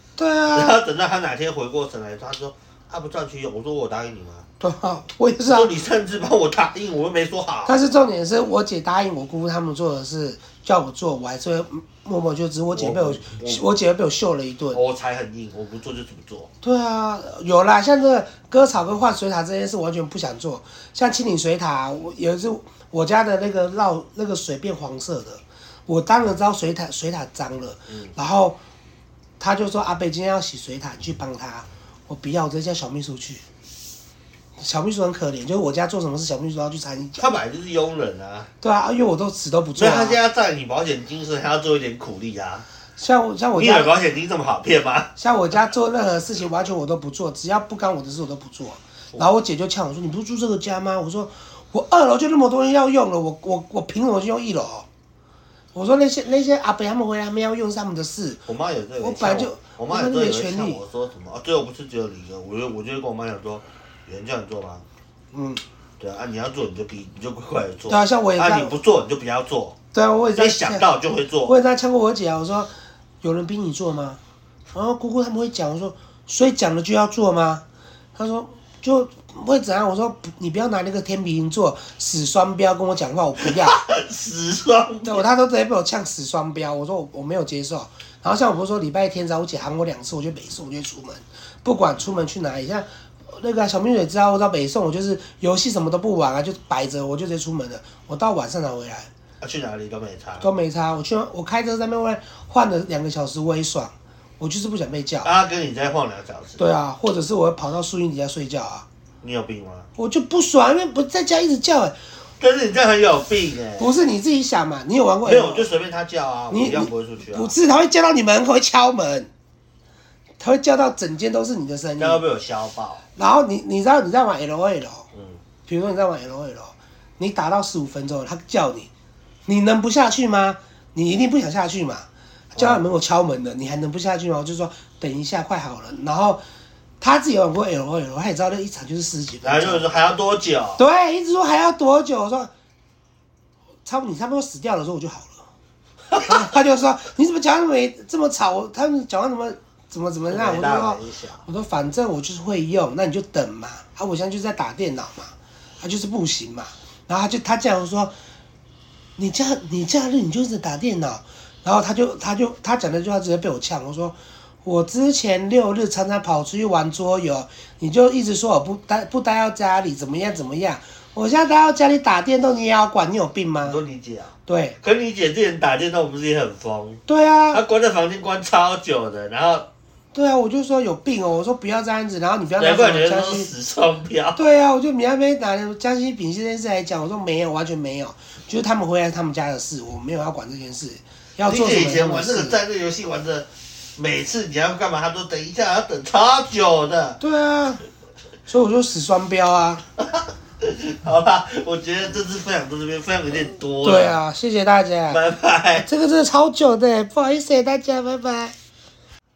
对 然啊，后等到她哪天回过神来，她说啊不照去用，我说我答应你吗？对啊，我也是她啊说。你甚至帮我答应，我又没说好。但是重点是我姐答应我姑姑他们做的事，叫我做，我还是会默默就知。我姐被我我，我姐被我秀了一顿。我才很硬，我不做就是不做。对啊，有啦，像这个割草跟换水塔这件事，我完全不想做。像清理水塔，我有一次我家的那个绕那个水变黄色的，我当然知道水塔水塔脏了，嗯然后他就说阿贝今天要洗水塔，你去帮他。我不要，我直接叫小秘书去。小秘书很可怜，就是我家做什么事，小秘书都要去参与讲。她本来就是佣人啊，对啊，因为我都死都不所做、以啊。她现在占你保险金，所以她要做一点苦力啊。像我像我你以为家保险金这么好骗吗？像我家做任何事情，完全我都不做，只要不干我的事我都不做。然后我姐就呛我说：“你不是住这个家吗？”我说：“我二楼就那么多人要用了，我我我凭什么去用一楼？”我说那些那些阿伯他们回来，他们要用是他们的事。我妈有时候也我会本来呛就我妈我有时本候来也就没会权呛利我说什么，啊最后不是只有你一个，我就我就会跟我妈讲说，有人叫你做吗？嗯，对啊，啊你要做你就逼，你就乖乖的做。对啊像我也啊，干你不做你就不要做，对啊，我也在一想到就会做。我也在呛过我姐啊。我说：“有人逼你做吗？”然后姑姑他们会讲，我说：“所以讲了就要做吗？”她说：“就会怎样？”我说不：“你不要拿那个天秤座死双标跟我讲话，我不要。”死双对，我他都直接被我呛死双标，我说我我没有接受。然后像我不是说礼拜天早上我姐喊我两次，我就每次我就会出门，不管出门去哪里，像那个啊小明也知道，我到北宋我就是游戏什么都不玩啊，就摆着我就直接出门了。我到晚上才回来，啊去哪里都没差。都没差。我去我开车在那边换换了两个小时，我也爽。我就是不想被叫。啊，跟你再晃两小时，对啊，或者是我会跑到树荫底下睡觉啊，你有病吗？我就不爽，因为不在家一直叫、欸，但是你这样很有病哎。不是你自己想嘛？你有玩过？没有，我就随便他叫啊，我你一样不会出去啊不。是，他会叫到你门口，会敲门，他会叫到整间都是你的声人音家。会被我消爆。然后你你知道你在玩 L O L，嗯，比如说你在玩 L O L，你打到十五分钟了，他叫你，你能不下去吗？你一定不想下去嘛。叫到门口敲门的，你还能不下去吗？我就说等一下，快好了。然后他自己有玩过 L O L，他也知道那一场就是十几分然后钟就是还要多久？对，一直说还要多久？我说，差不多你差不多死掉的时候我就好了。然后他就说你怎么讲话那么没这么吵？我他们讲话怎么怎么怎么样？我没就大说没小，我说反正我就是会用，那你就等嘛。啊，我现在就是在打电脑嘛，他、就是不行嘛。然后他就他这样说，你假你假日你就是打电脑，然后他就他就他讲那句话直接被我呛，我说。我之前六日常常跑出去玩桌游，你就一直说我不待不待到家里，怎么样怎么样？我现在待到家里打电动，你也要管，你有病你吗都？理解啊。对可你姐之前打电动不是也很疯？对 啊，她关在房间关超久的，然后对啊，我就说有病哦，我说不要这样子，然后你不要拿难什怪你么会江说西，死双标。 对啊，我就你那边拿江西丙这件事来讲，我说没有，完全没有，就是他们回来他们家的事，我没有要管这件事，要你做什姐么以前玩什那么个事战略游戏玩的，每次你要干嘛，她都等一下，要等超久的。 对啊，所以我就死双标啊，好吧，我觉得这次分享到这边分享有点多了。对，啊，谢谢大家，拜拜。这个真的超久的，不好意思大家，拜拜。